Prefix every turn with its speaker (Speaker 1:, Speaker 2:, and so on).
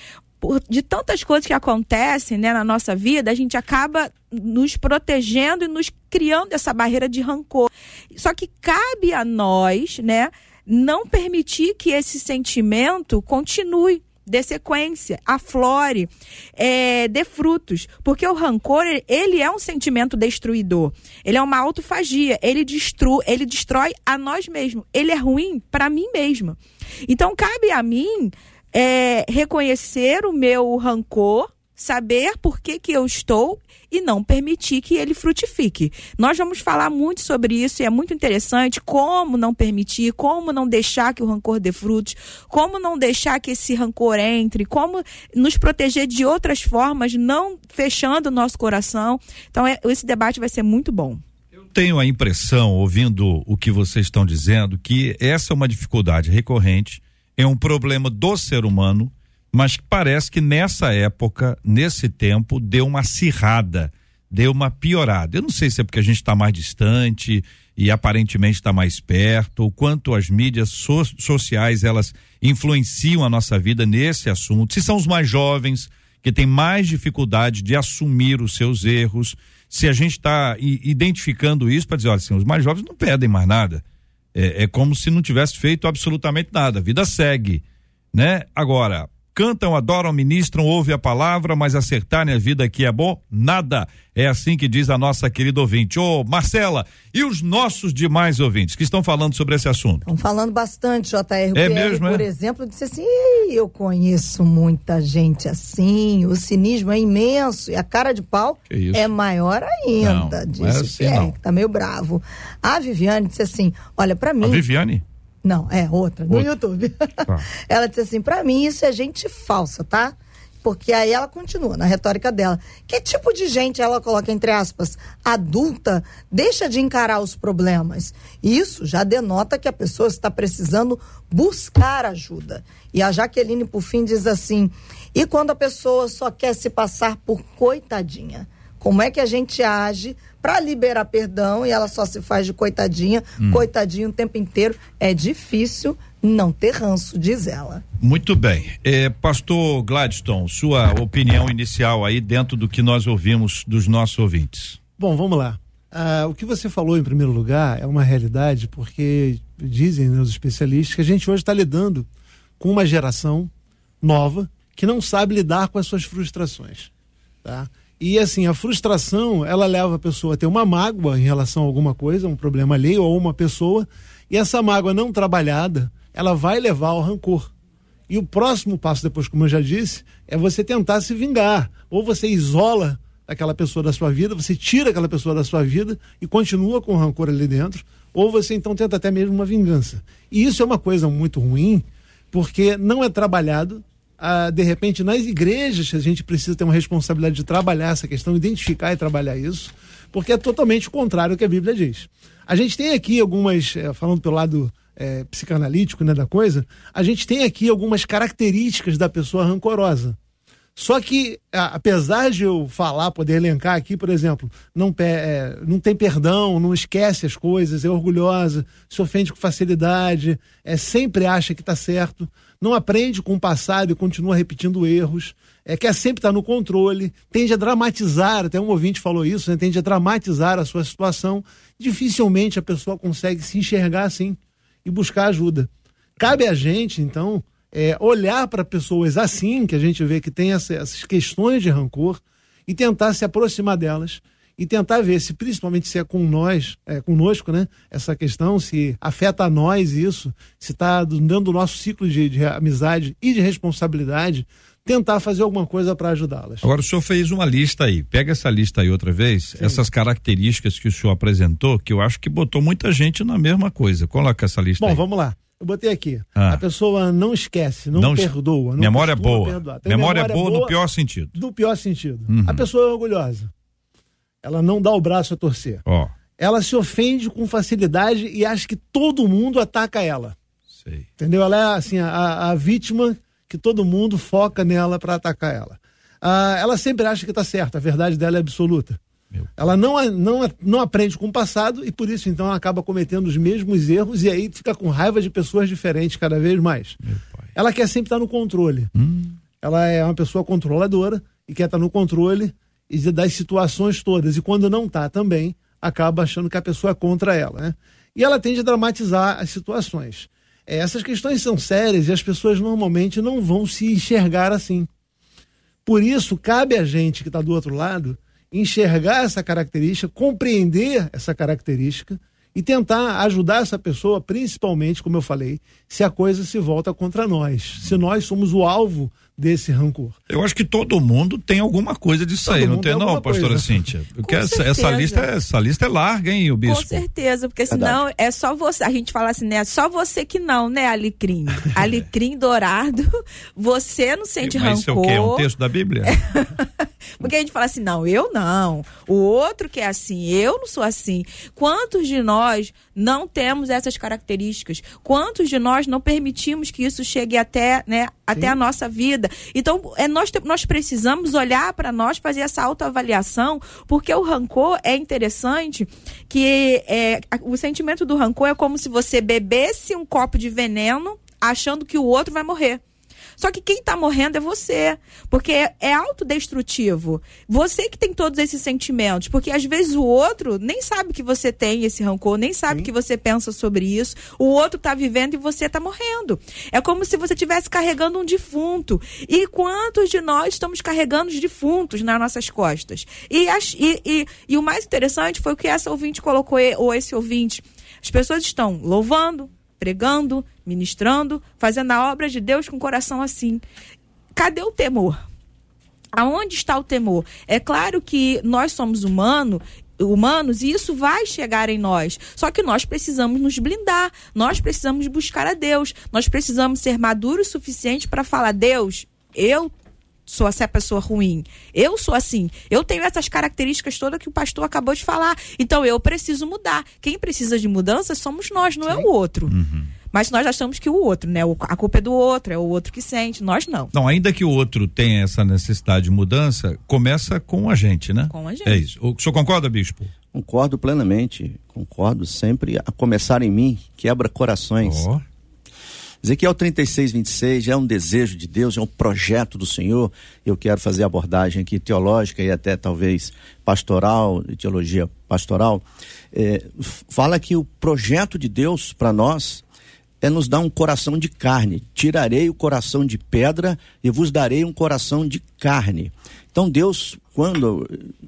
Speaker 1: Por, de tantas coisas que acontecem né, na nossa vida, a gente acaba nos protegendo e nos criando essa barreira de rancor. Só que cabe a nós, né, não permitir que esse sentimento continue dê sequência, aflore, é, dê frutos. Porque o rancor, ele é um sentimento destruidor. Ele é uma autofagia. Ele, destru, ele destrói a nós mesmos. Ele é ruim para mim mesma. Então, cabe a mim é, reconhecer o meu rancor, saber por que, que eu estou e não permitir que ele frutifique. Nós vamos falar muito sobre isso e é muito interessante como não permitir, como não deixar que o rancor dê frutos, como não deixar que esse rancor entre, como nos proteger de outras formas, não fechando o nosso coração. Então, é, esse debate vai ser muito bom
Speaker 2: Eu tenho a impressão, ouvindo o que vocês estão dizendo, que essa é uma dificuldade recorrente, é um problema do ser humano mas parece que nessa época, nesse tempo, deu uma acirrada, deu uma piorada. Eu não sei se é porque a gente está mais distante e aparentemente está mais perto, o quanto as mídias so sociais elas influenciam a nossa vida nesse assunto. Se são os mais jovens que têm mais dificuldade de assumir os seus erros, se a gente está identificando isso para dizer, olha, assim, os mais jovens não pedem mais nada. É, é como se não tivesse feito absolutamente nada. A vida segue, né? Agora, cantam, adoram, ministram, ouvem a palavra, mas acertarem a vida aqui é bom? Nada. É assim que diz a nossa querida ouvinte. Ô, Marcela, e os nossos demais ouvintes que estão falando sobre esse assunto?
Speaker 3: Estão falando bastante, JR.
Speaker 2: É mesmo,
Speaker 3: por
Speaker 2: é?
Speaker 3: exemplo, disse assim: eu conheço muita gente assim, o cinismo é imenso e a cara de pau é maior ainda.
Speaker 2: Não, disse não é assim,
Speaker 3: que tá meio bravo. A Viviane disse assim: olha, para mim.
Speaker 2: A Viviane?
Speaker 3: Não, é outra, no outra. YouTube. Tá. ela disse assim: para mim isso é gente falsa, tá? Porque aí ela continua na retórica dela. Que tipo de gente ela coloca entre aspas? Adulta, deixa de encarar os problemas. Isso já denota que a pessoa está precisando buscar ajuda. E a Jaqueline, por fim, diz assim: e quando a pessoa só quer se passar por coitadinha? Como é que a gente age para liberar perdão e ela só se faz de coitadinha, hum. coitadinho o tempo inteiro. É difícil não ter ranço, diz ela.
Speaker 2: Muito bem. É, Pastor Gladstone, sua opinião inicial aí dentro do que nós ouvimos dos nossos ouvintes.
Speaker 4: Bom, vamos lá. Ah, o que você falou em primeiro lugar é uma realidade, porque dizem né, os especialistas que a gente hoje está lidando com uma geração nova que não sabe lidar com as suas frustrações. Tá? E assim, a frustração, ela leva a pessoa a ter uma mágoa em relação a alguma coisa, um problema ali ou uma pessoa, e essa mágoa não trabalhada, ela vai levar ao rancor. E o próximo passo, depois, como eu já disse, é você tentar se vingar. Ou você isola aquela pessoa da sua vida, você tira aquela pessoa da sua vida e continua com o rancor ali dentro, ou você então tenta até mesmo uma vingança. E isso é uma coisa muito ruim, porque não é trabalhado, ah, de repente, nas igrejas, a gente precisa ter uma responsabilidade de trabalhar essa questão, identificar e trabalhar isso, porque é totalmente o contrário do que a Bíblia diz. A gente tem aqui algumas, é, falando pelo lado é, psicanalítico né, da coisa, a gente tem aqui algumas características da pessoa rancorosa. Só que, apesar de eu falar, poder elencar aqui, por exemplo, não, é, não tem perdão, não esquece as coisas, é orgulhosa, se ofende com facilidade, é, sempre acha que está certo, não aprende com o passado e continua repetindo erros, é, quer sempre estar no controle, tende a dramatizar, até um ouvinte falou isso, né, tende a dramatizar a sua situação, dificilmente a pessoa consegue se enxergar assim e buscar ajuda. Cabe a gente, então, é, olhar para pessoas assim, que a gente vê que tem essa, essas questões de rancor, e tentar se aproximar delas e tentar ver se, principalmente se é com nós, é, conosco, né? Essa questão, se afeta a nós isso, se está dentro do nosso ciclo de, de amizade e de responsabilidade, tentar fazer alguma coisa para ajudá-las.
Speaker 2: Agora, o senhor fez uma lista aí. Pega essa lista aí outra vez, Sim. essas características que o senhor apresentou, que eu acho que botou muita gente na mesma coisa. Coloca essa lista
Speaker 4: Bom,
Speaker 2: aí.
Speaker 4: vamos lá. Eu botei aqui. Ah. A pessoa não esquece, não, não perdoa. Não
Speaker 2: memória boa. Memória, memória boa, boa no pior sentido.
Speaker 4: No pior sentido. Uhum. A pessoa é orgulhosa. Ela não dá o braço a torcer.
Speaker 2: Ó.
Speaker 4: Ela se ofende com facilidade e acha que todo mundo ataca ela. Sei. Entendeu? Ela é assim, a, a vítima que todo mundo foca nela para atacar ela. Ah, ela sempre acha que está certa, a verdade dela é absoluta. Ela não, não, não aprende com o passado e por isso então ela acaba cometendo os mesmos erros e aí fica com raiva de pessoas diferentes cada vez mais. Ela quer sempre estar no controle. Hum. Ela é uma pessoa controladora e quer estar no controle das situações todas. E quando não está também, acaba achando que a pessoa é contra ela. Né? E ela tende a dramatizar as situações. É, essas questões são sérias e as pessoas normalmente não vão se enxergar assim. Por isso, cabe a gente que está do outro lado enxergar essa característica, compreender essa característica e tentar ajudar essa pessoa, principalmente, como eu falei, se a coisa se volta contra nós, se nós somos o alvo desse rancor.
Speaker 2: Eu acho que todo mundo tem alguma coisa disso todo aí, não tem não, pastora coisa. Cíntia? Porque essa, essa, lista, é, essa lista é larga, hein, o bispo?
Speaker 1: Com certeza, porque senão Verdade. é só você, a gente fala assim, né, é só você que não, né, alecrim? alecrim dourado, você não sente Mas rancor. Mas isso é o quê? É
Speaker 2: um texto da Bíblia?
Speaker 1: porque a gente fala assim, não, eu não, o outro que é assim, eu não sou assim. Quantos de nós não temos essas características? Quantos de nós não permitimos que isso chegue até, né, até a nossa vida? Então, é, nós, nós precisamos olhar para nós, fazer essa autoavaliação, porque o rancor é interessante que é, o sentimento do rancor é como se você bebesse um copo de veneno achando que o outro vai morrer. Só que quem está morrendo é você, porque é, é autodestrutivo. Você que tem todos esses sentimentos, porque às vezes o outro nem sabe que você tem esse rancor, nem sabe Sim. que você pensa sobre isso. O outro está vivendo e você está morrendo. É como se você estivesse carregando um defunto. E quantos de nós estamos carregando os defuntos nas nossas costas? E, e, e, e o mais interessante foi o que essa ouvinte colocou, ou esse ouvinte. As pessoas estão louvando, pregando, ministrando, fazendo a obra de Deus com o coração assim. Cadê o temor? Aonde está o temor? É claro que nós somos humanos humanos e isso vai chegar em nós. Só que nós precisamos nos blindar, nós precisamos buscar a Deus, nós precisamos ser maduros o suficiente para falar: Deus, eu sou essa pessoa ruim. Eu sou assim. Eu tenho essas características todas que o pastor acabou de falar. Então eu preciso mudar. Quem precisa de mudança somos nós, não Sim. é o outro. Uhum. Mas nós achamos que o outro, né? A culpa é do outro, é o outro que sente, nós não.
Speaker 2: Não, ainda que o outro tenha essa necessidade de mudança, começa com a gente, né?
Speaker 1: Com a gente.
Speaker 2: É isso. O senhor concorda, bispo?
Speaker 5: Concordo plenamente. Concordo sempre. A começar em mim, quebra corações. Oh. Ezequiel 36, 26 já é um desejo de Deus, é um projeto do Senhor. Eu quero fazer abordagem aqui teológica e até talvez pastoral, teologia pastoral. É, fala que o projeto de Deus para nós é nos dar um coração de carne. Tirarei o coração de pedra e vos darei um coração de carne. Então Deus, quando